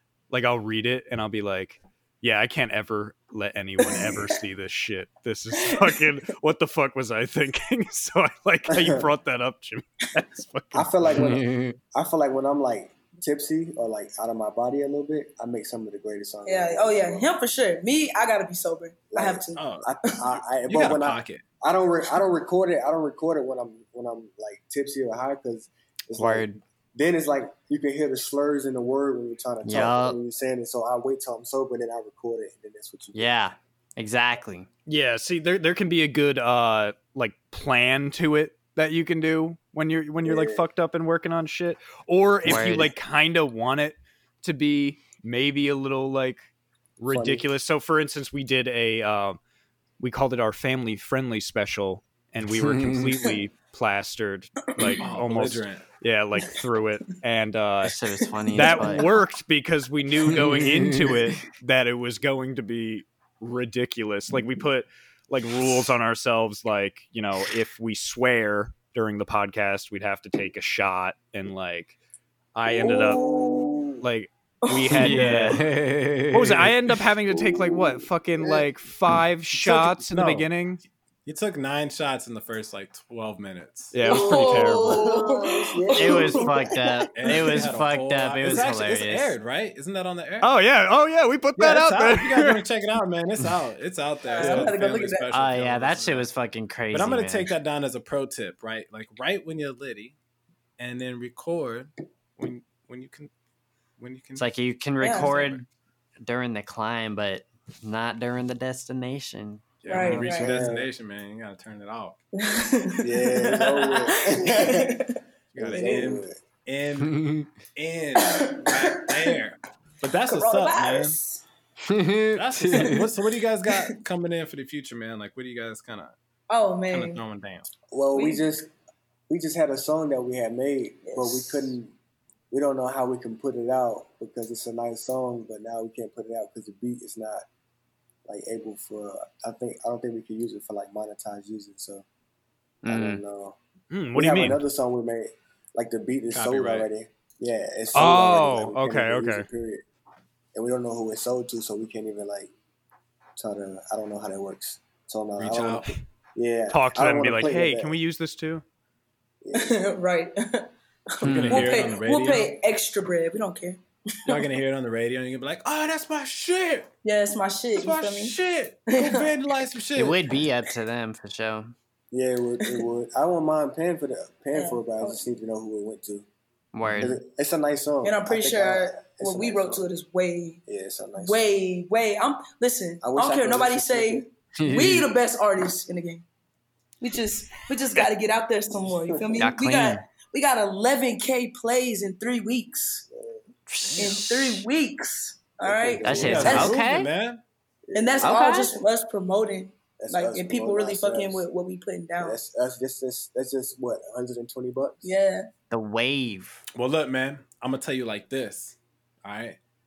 like I'll read it and I'll be like yeah, I can't ever let anyone ever see this shit. This is fucking what the fuck was I thinking? So I like how you brought that up, Jimmy. That's fucking I feel like when I feel like when I'm like tipsy or like out of my body a little bit, I make some of the greatest songs. Yeah. ever. Oh yeah. Him for sure. Me, I gotta be sober. I have to. Oh, I, I, I, you but got a when I, pocket. I don't re- I don't record it. I don't record it when I'm when I'm like tipsy or high because it's like Word. Then it's like you can hear the slurs in the word when you're trying to talk Yup. when you're saying it. So I wait till I'm sober, and then I record it, and then that's what you. Yeah, exactly. Yeah, see there there can be a good uh like plan to it that you can do when you're when you're like fucked up and working on shit. Or if you like kind of want it to be maybe a little like ridiculous. So for instance, we did a uh, we called it our family friendly special and we were completely plastered like Oh, almost belligerent. Yeah, like through it and uh That shit was funny. that fuck. worked because we knew going into it that it was going to be ridiculous. Like we put like rules on ourselves, like you know, if we swear during the podcast, we'd have to take a shot, and like I ended up like we had to- yeah. what was it? I ended up having to take like what fucking like five shots in the beginning. You took nine shots in the first like twelve minutes. Yeah, it was pretty terrible. Oh, It was fucked up. And It was fucked up. lot- It It's was actually, hilarious. It's aired, right? Isn't that on the air? Oh yeah, oh yeah, we put Yeah, that out, out out. You guys want to check it out, man? It's out. It's out there. It's I'm called gonna go look Family at that. Special. Oh If you yeah, that shit to was fucking crazy. But I'm gonna man. take that down as a pro tip, right? Like right when you're litty, and then record when when you can when you can. It's like you can Yeah. record during the climb, but not during the destination. Yeah, when you Right, reach your destination, man, you gotta turn it off. Yeah, it's over. You gotta end, end, end right there. But that's what's up, man. That's what's up. What, so what do you guys got coming in for the future, man? Like, what do you guys kind of Oh kind of man. throwing down? Well, we, We- just we just had a song that we had made, but we couldn't. We don't know how we can put it out because it's a nice song, but now we can't put it out because the beat is not like able for. I think I don't think we can use it for like monetized using. So I Mm. don't know. Hmm, we what do you have mean? another song we made. Like the beat is sold Copyright. already. Yeah, it's sold Oh, already. Like, okay, okay. period. And we don't know who it's sold to, so we can't even like try to. I don't know how that works. So no, I Reach don't out. Yeah, Talk to them and be like, hey, can we use this too? Yeah. right. You're gonna Mm. We'll hear it pay. on the radio. We'll pay extra bread. We don't care. Y'all gonna hear it on the radio, and you're gonna be like, "Oh, that's my shit. Yeah, it's my shit. That's my me? shit. Go vandalize some shit." It would be up to them for sure. Yeah, it would. It would. I wouldn't mind paying for the paying Yeah. for it, but I just need to know who it went to. Word. It's a nice song. And I'm pretty sure I- what we nice wrote song. to it is way, Yeah, it's a nice. way, way. I'm listen. I, I don't I care. Nobody say we the best artists in the game. We just we just got to get out there some more. You feel me? Got we got we got 11k plays in three weeks. In three weeks. All right, That You shit's That's- are okay. man. and that's all just us promoting, That's like, us and people promoting really fucking with what we putting down. That's that's just that's, that's just what 120 bucks. Yeah. The wave. Well, look, man. I'm gonna tell you like this. All right.